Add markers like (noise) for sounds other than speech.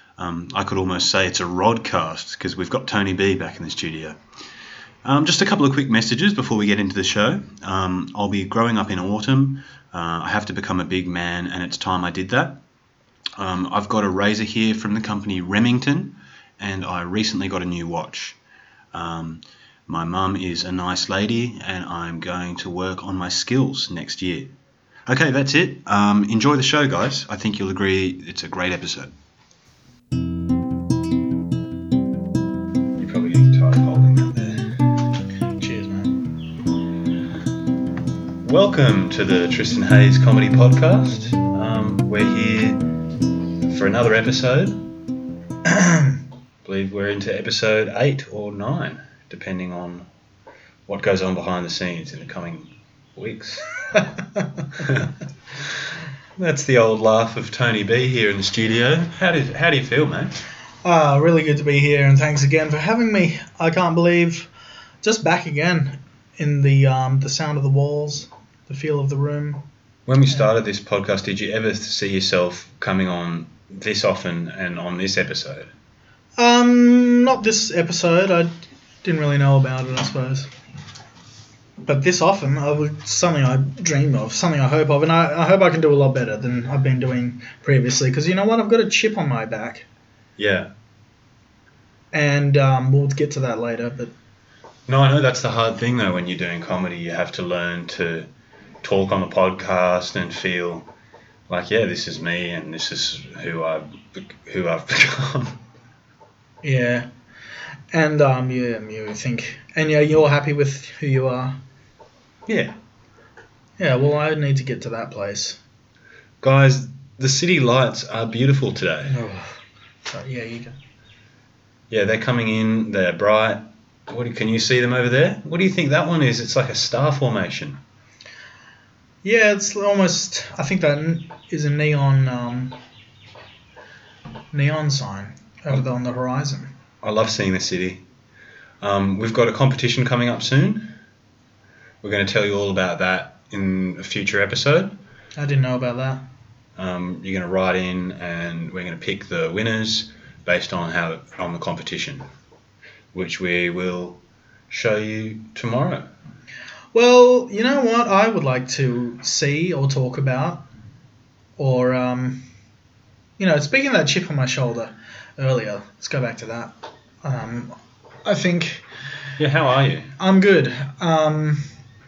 Um, I could almost say it's a rodcast because we've got Tony B back in the studio. Um, just a couple of quick messages before we get into the show. Um, I'll be growing up in autumn. Uh, I have to become a big man, and it's time I did that. Um, I've got a razor here from the company Remington, and I recently got a new watch. Um, my mum is a nice lady, and I'm going to work on my skills next year. Okay, that's it. Um, enjoy the show, guys. I think you'll agree it's a great episode. You're probably getting tired holding that there. Cheers, man. Welcome to the Tristan Hayes Comedy Podcast. Um, we're here for another episode. (clears throat) I believe we're into episode eight or nine, depending on what goes on behind the scenes in the coming weeks. That's the old laugh of Tony B here in the studio. How did how do you feel, mate? Ah, really good to be here, and thanks again for having me. I can't believe just back again in the um, the sound of the walls, the feel of the room. When we started this podcast, did you ever see yourself coming on this often and on this episode? Um, not this episode. I didn't really know about it, I suppose. But this often, I would something I dream of, something I hope of, and I, I hope I can do a lot better than I've been doing previously. Because you know what, I've got a chip on my back, Yeah. and um, we'll get to that later. But No, I know that's the hard thing though. When you're doing comedy, you have to learn to talk on the podcast and feel like, yeah, this is me and this is who I who I've (laughs) become. Yeah, and um, yeah, you think, and yeah, you're happy with who you are. yeah, Yeah, well, I need to get to that place. guys, the city lights are beautiful today. So, yeah, you can. Yeah, they're coming in. They're bright. What do, can you see them over there? What do you think that one is? It's like a star formation. Yeah, it's almost. I think that n- is a neon um, neon sign over there on the horizon. I love seeing the city. Um, we've got a competition coming up soon. We're going to tell you all about that in a future episode. I didn't know about that. Um, you're going to write in, and we're going to pick the winners based on how on the competition, which we will show you tomorrow. Well, you know what I would like to see or talk about, or um, you know, speaking of that chip on my shoulder earlier, let's go back to that. Um, I think Yeah, how are you? I'm good. Um,